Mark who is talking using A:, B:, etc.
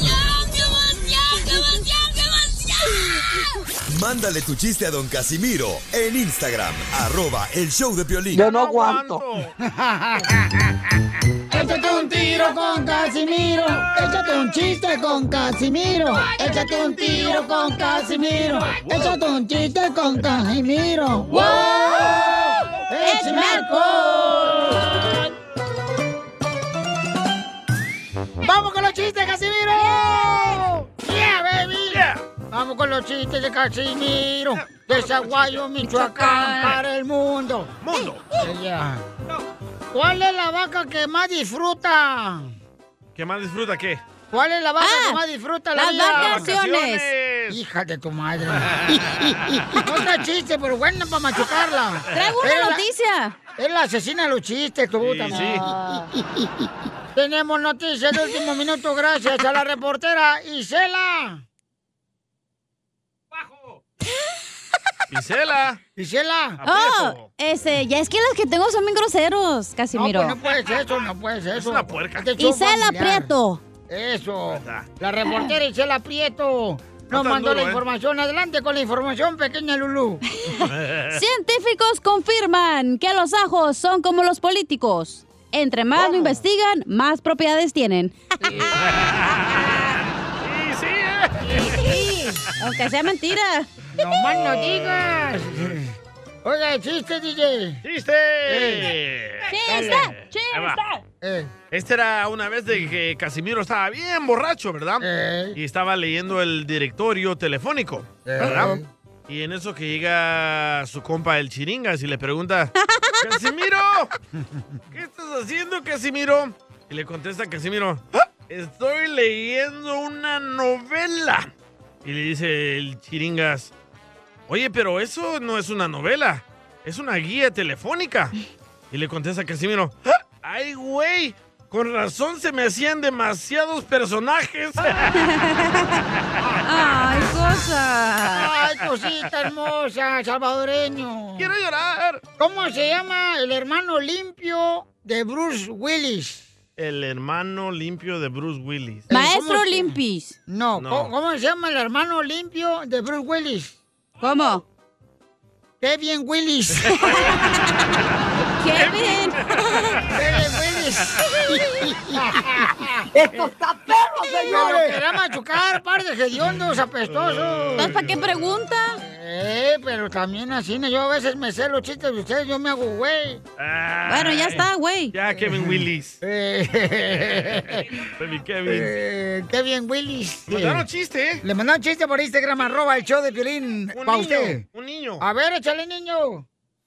A: Mándale tu chiste a don Casimiro en Instagram, arroba el show de Piolín.
B: Yo no aguanto.
C: Échate un tiro con Casimiro. Échate un chiste con Casimiro. Échate un tiro con Casimiro. Échate un chiste con Casimiro. ¡Wow!
D: ¡Échame alcohol!
C: ¡Vamos con los chistes, Casimiro! ¡Yeah, baby! Vamos con los chistes de Casimiro. De Zaguayo, Michoacán, para el mundo. ¡Mundo! ¿Cuál es la vaca que más disfruta?
E: ¿Qué más disfruta qué?
C: ¿Cuál es la vaca
E: Ah,
C: que más disfruta la
E: las
C: vida?
E: vacaciones.
C: Hija de tu madre. no está chiste, pero bueno, para machucarla.
D: Traigo una
C: Es la-
F: noticia.
C: Es la asesina de los chistes, tu puta madre. Tenemos noticias de último minuto gracias a la reportera Isela.
E: Isela.
C: Isela.
F: Oh, este, ya es que los que tengo son bien groseros, Casimiro.
C: No, pues no puedes eso, no puedes eso. Es una puerca.
F: Isela Prieto.
C: Eso. La reportera Isela Prieto nos
F: tan
C: mandó
F: duro,
C: la
F: ¿eh?
C: información. Adelante con la información, pequeña Lulú.
F: Científicos confirman que los ajos son como los políticos. Entre más lo investigan, más propiedades tienen. Sí, aunque sea mentira.
C: No más no digas. Oiga, chiste, DJ.
E: ¡Chiste!
C: Chiste,
F: chiste.
E: Ahí va. Este era una vez de que Casimiro estaba bien borracho, ¿verdad? Y estaba leyendo el directorio telefónico, ¿verdad? Y en eso que llega su compa el Chiringas y le pregunta, ¡Casimiro! ¿Qué estás haciendo, Casimiro? Y le contesta Casimiro, "Ah, estoy leyendo una novela. Y le dice el Chiringas, oye, pero eso no es una novela, es una guía telefónica. Y le contesta Casimiro, "Ah, ¡ay, güey! Con razón se me hacían demasiados personajes.
F: ¡Ay, cosa!
C: ¡Ay, cosita hermosa, salvadoreño! ¡Quiero llorar! ¿Cómo se llama el hermano limpio de Bruce Willis?
E: El hermano limpio de Bruce Willis.
C: ¿Cómo se-
F: Limpis.
C: No,
E: No.
C: ¿cómo, cómo se llama el hermano limpio de Bruce Willis? ¿Cómo? Kevin Willis.
F: Kevin.
C: Kevin Willis.
D: ¡Esto está perro,
C: Pero querrá machucar, par de hediondos apestosos.
F: Entonces, ¿para qué pregunta?
C: Eh, pero también así, ¿no? yo a veces me sé los chistes de ustedes, yo me hago güey.
F: Bueno, ya está, güey.
E: Ya, Kevin Willis. Baby Kevin.
C: Eh, qué bien, Willis.
E: Le mandaron chiste, ¿eh?
C: Le mandaron chiste por Instagram, arroba el show de Piolín.
E: Un
C: pa'
E: niño,
C: usted.
E: un niño.
C: A ver, échale, niño.